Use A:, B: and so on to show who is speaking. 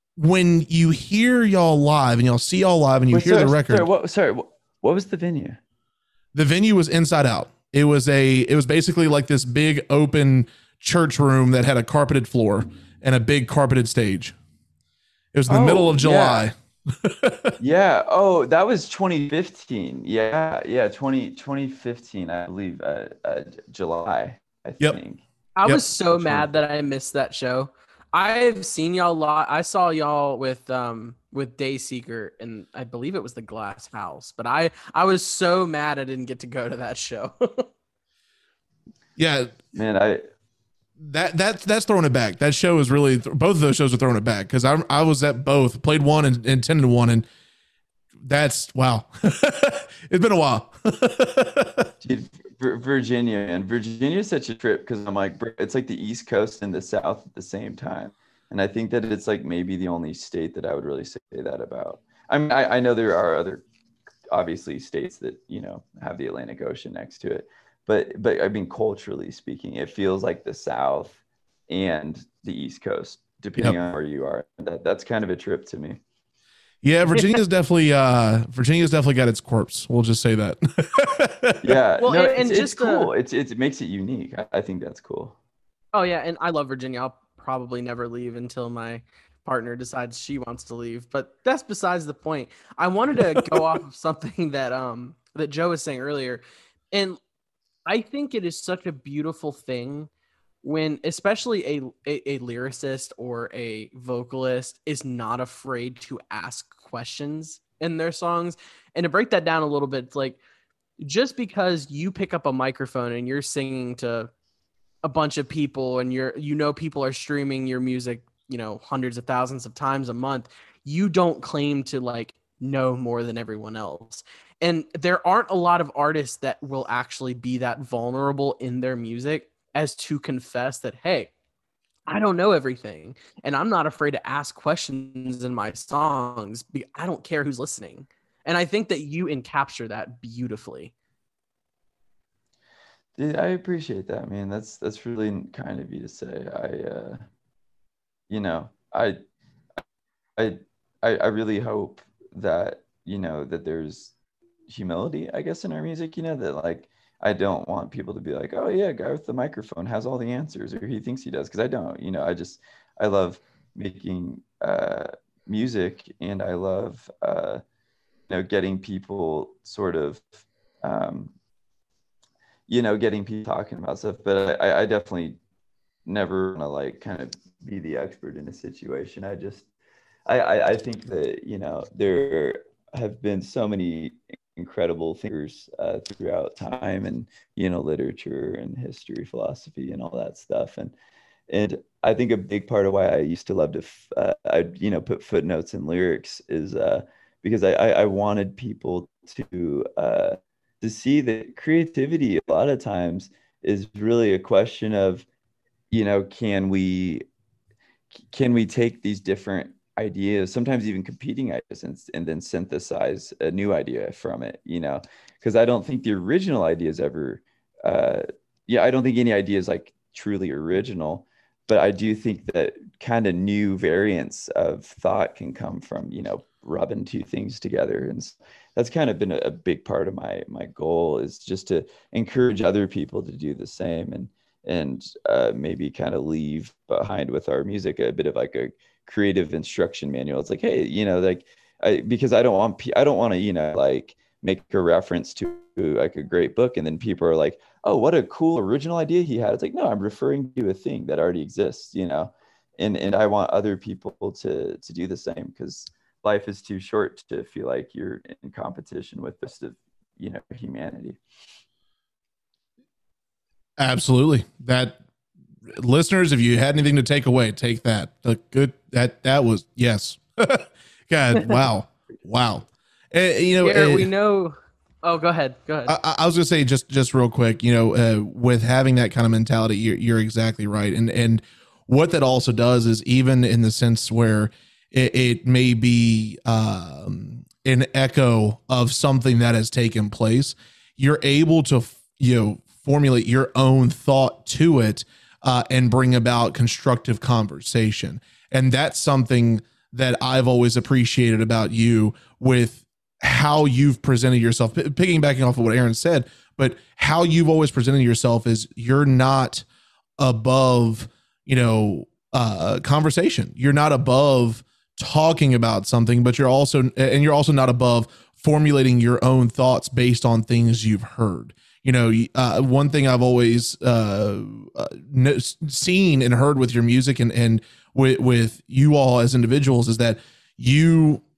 A: when you hear y'all live and y'all see y'all live and you
B: Wait,
A: hear
B: sorry,
A: the record,
B: Sorry, what, sorry, what, what was the venue?
A: the venue was inside out. It was a it was basically like this big open church room that had a carpeted floor and a big carpeted stage. It was in the
B: Oh,
A: middle of. July.
B: yeah. Oh, that was 2015. Yeah. Yeah. 20, 2015, I believe, uh, uh, July, I
A: Yep.
B: think.
C: I
A: Yep.
C: was so
B: Sure.
C: mad that I missed that show. I've seen y'all a lot. I saw y'all with um with Dayseeker and I believe it was the Glass House. But I I was so mad I didn't get to go to that show.
A: Yeah,
B: Man, I,
A: that that's that's throwing it back. That show is really both of those shows are throwing it back because I I was at both, played one and, and attended one, and that's wow. it's been a while.
B: dude, Virginia and Virginia is such a trip because I'm like, it's like the East Coast and the South at the same time. And I think that it's like maybe the only state that I would really say that about. I mean, I, I know there are other obviously states that, you know, have the Atlantic Ocean next to it. But but I mean culturally speaking, it feels like the South and the East Coast, depending on where you are. That that's kind of a trip to me.
A: yeah, Virginia's definitely uh Virginia's definitely got its quirks. We'll just say that.
B: Yeah.
C: Well,
B: no,
C: and-
B: it's,
C: and
B: it's
C: just, uh,
B: cool. it's, it's it makes it unique. I, I think that's cool.
C: oh yeah, and I love Virginia. I'll probably never leave until my partner decides she wants to leave. But that's besides the point. I wanted to go off of something that um that Joe was saying earlier. And I think it is such a beautiful thing when especially a, a, a lyricist or a vocalist is not afraid to ask questions in their songs. And to break that down a little bit, it's like just because you pick up a microphone and you're singing to a bunch of people and you're you know people are streaming your music, you know, hundreds of thousands of times a month, you don't claim to like know more than everyone else. And there aren't a lot of artists that will actually be that vulnerable in their music as to confess that, hey, I don't know everything, and I'm not afraid to ask questions in my songs. I don't care who's listening, and I think that you encapture that beautifully.
B: Dude, I appreciate that, man. That's that's really kind of you to say. I, uh, you know, I, I, I, I really hope that you know that there's humility, I guess, in our music. You know that like I don't want people to be like, oh yeah, guy with the microphone has all the answers, or he thinks he does, because I don't. You know, I just I love making uh, music, and I love uh, you know getting people sort of. Um, you know, getting people talking about stuff. But I, I definitely never want to like kind of be the expert in a situation. I just, I, I, I think that you know there have been so many incredible thinkers uh, throughout time, and you know, literature and history, philosophy, and all that stuff, and and I think a big part of why I used to love to, f- uh, I you know, put footnotes in lyrics is uh, because I, I I wanted people to uh, to see that creativity a lot of times is really a question of you know can we can we take these different ideas sometimes even competing ideas and, and then synthesize a new idea from it you know? Because i don't think the original idea is ever uh yeah i don't think any idea is like truly original but i do think that kind of new variants of thought can come from you know rubbing two things together and that's kind of been a, a big part of my my goal is just to encourage other people to do the same and and uh, maybe kind of leave behind with our music a bit of like a creative instruction manual. It's like hey you know like I, because i don't want i don't want to you know like make a reference to like a great book and then people are like oh what a cool original idea he had. It's like no i'm referring to a thing that already exists you know? And and i want other people to to do the same because life is too short to feel like you're in competition with the rest of you know humanity.
A: Absolutely. That listeners, if you had anything to take away, take that. The good that that was yes. God, wow, wow. Uh, you know,
C: Garrett,
A: uh,
C: we know. Oh, go ahead. Go ahead.
A: I, I- I was gonna say just just real quick, you know, uh, with having that kind of mentality, you're, you're exactly right, and and what that also does is even in the sense where it, it may be um, an echo of something that has taken place, you're able to you know formulate your own thought to it uh, and bring about constructive conversation, and that's something that I've always appreciated about you with how you've presented yourself, P- piggybacking off of what Aaron said, but how you've always presented yourself is you're not above, you know, uh, conversation. You're not above talking about something, but you're also, and you're also not above formulating your own thoughts based on things you've heard. You know, uh, one thing I've always uh, uh, seen and heard with your music and and with with you all as individuals is that you